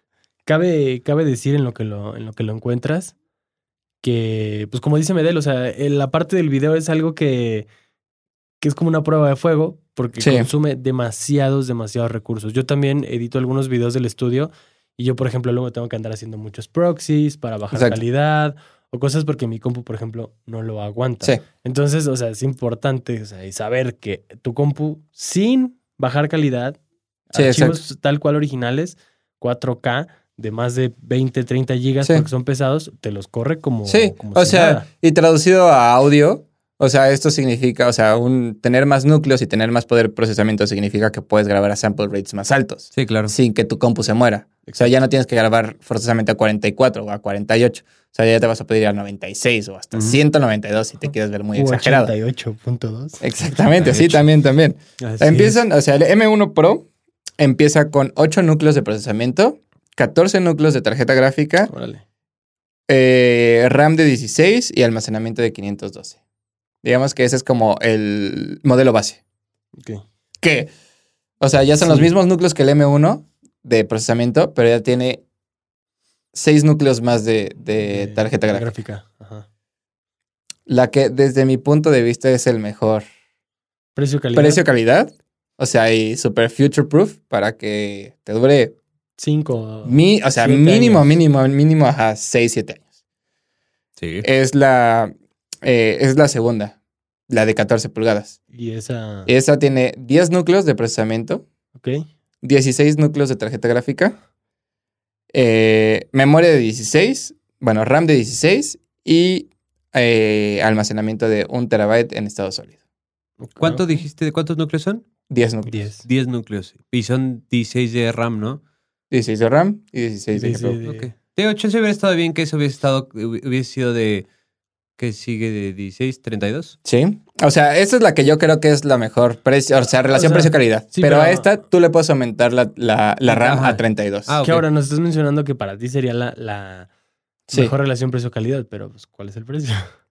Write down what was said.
Cabe, cabe decir en lo que lo, en lo que lo encuentras que, pues como dice Medel, o sea, en la parte del video es algo que, que es como una prueba de fuego porque Sí. consume demasiados, demasiados recursos. Yo también edito algunos videos del estudio y yo, por ejemplo, luego tengo que andar haciendo muchos proxies para bajar Exacto. calidad o cosas porque mi compu, por ejemplo, no lo aguanta. Sí. Entonces, o sea, es importante o sea, y saber que tu compu, sin bajar calidad, Sí, archivos tal cual originales, 4K, de más de 20, 30 gigas Sí. porque son pesados, te los corre como. Sí, como o si sea, nada. y traducido a audio, o sea, esto significa, o sea, un, tener más núcleos y tener más poder de procesamiento significa que puedes grabar a sample rates más altos, Sí, claro. sin que tu compu se muera. O sea, ya no tienes que grabar forzosamente a 44 o a 48. O sea, ya te vas a pedir a 96 o hasta Ujú. 192 si te quieres ver muy U exagerado. 88.2. Exactamente, sí, 88. también, también. Así Empiezan, o sea, el M1 Pro empieza con 8 núcleos de procesamiento, 14 núcleos de tarjeta gráfica, es. Órale. eh, RAM de 16 y almacenamiento de 512. Digamos que ese es como el modelo base. Ok. Que, o sea, ya son Sí. los mismos núcleos que el M1 de procesamiento, pero ya tiene 6 núcleos más de, de Eh, tarjeta la gráfica. Ajá. La que, desde mi punto de vista, es el mejor Precio calidad. precio-calidad. O sea, y super future proof para que te dure, 5. mi, o sea, siete mínimo, años. mínimo, mínimo, a 6, 7 años. Sí. es la, eh, es la segunda, la de 14 pulgadas. Y esa. Esa tiene 10 núcleos de procesamiento, Ok. 16 núcleos de tarjeta gráfica, eh, memoria de 16, bueno, RAM de 16 y eh, almacenamiento de 1 terabyte en estado sólido. ¿Cuánto Ok. dijiste? ¿De cuántos núcleos son? 10 núcleos. 10. 10 núcleos. Y son 16 de RAM, ¿no? 16 de RAM y 16 de Sí, sí, GPU. de- Ok. Digo, chance hubiera estado bien que eso hubiese estado, hubi- hubiese sido de, ¿qué sigue? De 16, 32. Sí. O sea, esta es la que yo creo que es la mejor precio, o sea, relación sea, precio-calidad. sí, pero, a pero- esta tú le puedes aumentar la, la- la RAM Ajá. a 32. Ah, Que ok. ahora nos estás mencionando que para ti sería la, la Sí. mejor relación precio-calidad, pero pues, ¿cuál es el precio?